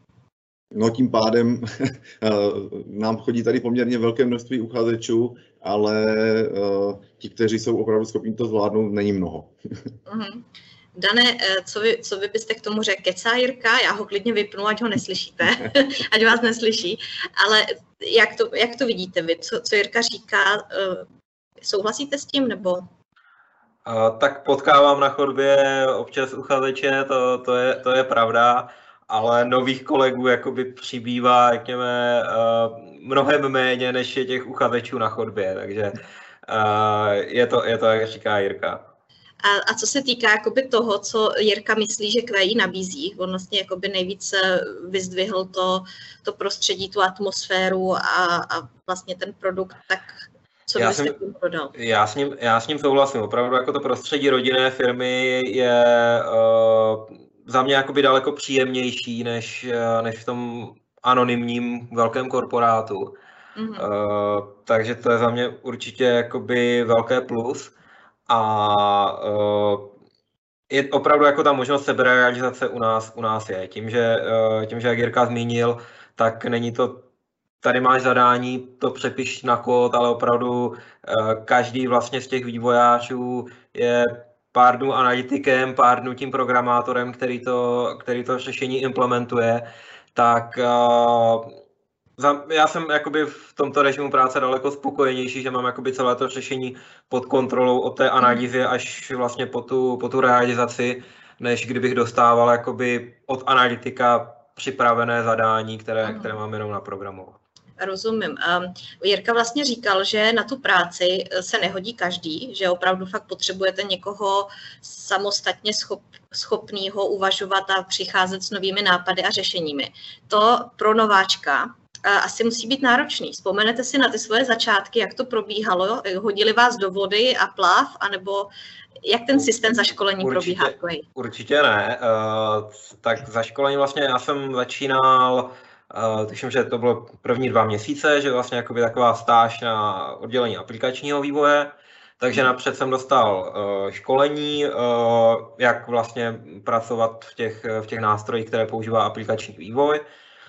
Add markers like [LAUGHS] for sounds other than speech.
No tím pádem [LAUGHS] nám chodí tady poměrně velké množství uchazečů, ale uh, ti, kteří jsou opravdu schopni to zvládnout, není mnoho. uh-huh. [LAUGHS] Dane, eh, co vy, co vy byste k tomu řekl? Kecá Jirka, já ho klidně vypnu, ať ho neslyšíte, [LAUGHS] ať vás neslyší, ale jak to, jak to vidíte vy, co, co Jirka říká, uh, souhlasíte s tím, nebo? Tak potkávám na chodbě občas uchazeče, to, to, je, to je pravda ale nových kolegů jakoby přibývá, řekněme, uh, mnohem méně, než je těch uchazečů na chodbě, takže uh, je, to, je to, jak říká Jirka. A, a co se týká jakoby toho, co Jirka myslí, že QI nabízí, on vlastně jakoby nejvíce vyzdvihl to, to prostředí, tu atmosféru a, a vlastně ten produkt, tak co já tím prodal? Já s, ním, já s ním souhlasím. Opravdu jako to prostředí rodinné firmy je uh, za mě jakoby daleko příjemnější než, eh, než v tom anonymním velkém korporátu. Mm-hmm. Uh, takže to je za mě určitě jakoby velké plus. A uh, je opravdu jako ta možnost seberealizace u nás, u nás je. Tím, že, uh, tím, že jak Jirka zmínil, tak není to tady máš zadání, to přepiš na kód, ale opravdu každý vlastně z těch vývojářů je pár dnů analytikem, pár dnů tím programátorem, který to, který to řešení implementuje, tak uh, za, já jsem jakoby v tomto režimu práce daleko spokojenější, že mám jakoby celé to řešení pod kontrolou od té analýzy až vlastně po tu, po tu realizaci, než kdybych dostával jakoby od analytika připravené zadání, které, které mám jenom naprogramovat. Rozumím. Jirka vlastně říkal, že na tu práci se nehodí každý, že opravdu fakt potřebujete někoho samostatně schop, schopného uvažovat a přicházet s novými nápady a řešeními. To pro nováčka asi musí být náročný. Vzpomenete si na ty svoje začátky, jak to probíhalo? Hodili vás do vody a plav, anebo jak ten systém zaškolení určitě, probíhá? Určitě ne. Uh, tak zaškolení vlastně já jsem začínal Uh, tuším, že to bylo první dva měsíce, že vlastně jakoby taková stáž na oddělení aplikačního vývoje, takže napřed jsem dostal uh, školení, uh, jak vlastně pracovat v těch, v těch nástrojích, které používá aplikační vývoj.